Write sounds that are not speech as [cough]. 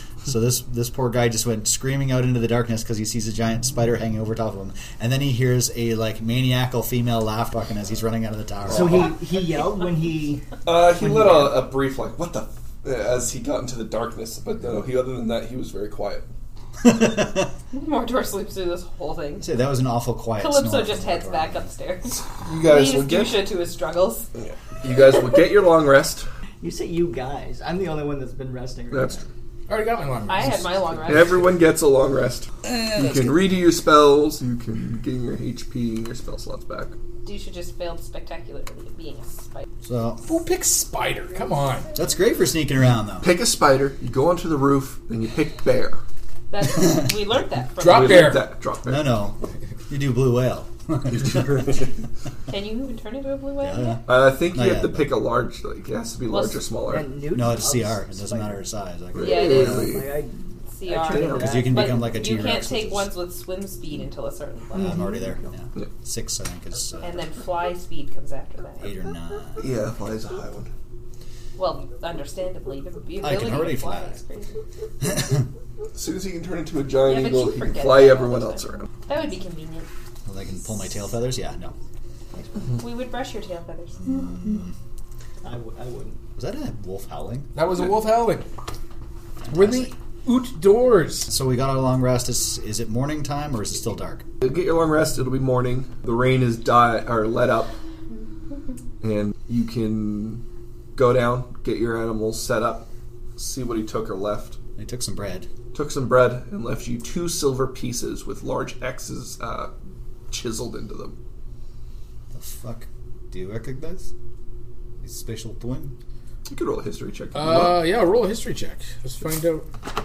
So this this poor guy just went screaming out into the darkness because he sees a giant spider hanging over top of him, and then he hears a like maniacal female laugh talking as he's running out of the tower. [laughs] So Uh-huh. he, he yelled when he. Uh, he let a, a brief like, "What the?" F-, as he got into the darkness, but no, he other than that, he was very quiet. [laughs] Mordor sleeps through this whole thing. So that was an awful quiet. Calypso snore just from heads Mordor. back upstairs. You guys will Leaves get Dusha to his struggles. you guys will get your long rest. You say you guys. I'm the only one that's been resting. Right That's now. true. I already got my alarm. I had my long rest. Everyone gets a long rest. you can redo your spells. You can gain your HP and your spell slots back. Dusha just failed spectacularly at being a spider. So Who picks spider? Come on. that's great for sneaking around though. Pick a spider. You go onto the roof and you pick bear. [laughs] That's, we learned that from Drop We bear. like that. Drop bear. No, no, you do blue whale. Can you even turn into a blue whale? Yeah. Uh, I think you Not have yet, to but- pick a large. Like it has to be large or smaller. And Newt no, it's CR. It loves doesn't spider. matter its size. Like, Yeah, it is. Really? Like, I, CR. turned into Because you can But become like a T you Rex. can't take ones with swim speed until a [sighs] certain level. I'm already there. Yeah. Yeah. Six, I think, is uh, And then fly speed comes after that. eight or nine. [laughs] Yeah, fly is a high one. Well, understandably, the ability I can already to fly, fly. is crazy. As soon as he can turn into a giant Yeah, but eagle, you he can forget fly that all everyone the else time. around. That would be convenient. Well, I can pull my tail feathers. Yeah, no. We would brush your tail feathers. I, w- I wouldn't. Was that a wolf howling? That was a wolf howling. We're in the outdoors. So we got our long rest. Is, is it morning time or is it still dark? You'll get your long rest. It'll be morning. The rain is die or let up, and you can go down, get your animals set up, see what he took or left. I took some bread. Took some bread and left you two silver pieces with large X's uh, chiseled into them. The fuck? Do you recognize? His spatial twin? You could roll a history check. if you want. Uh, yeah, roll a history check. Let's find out.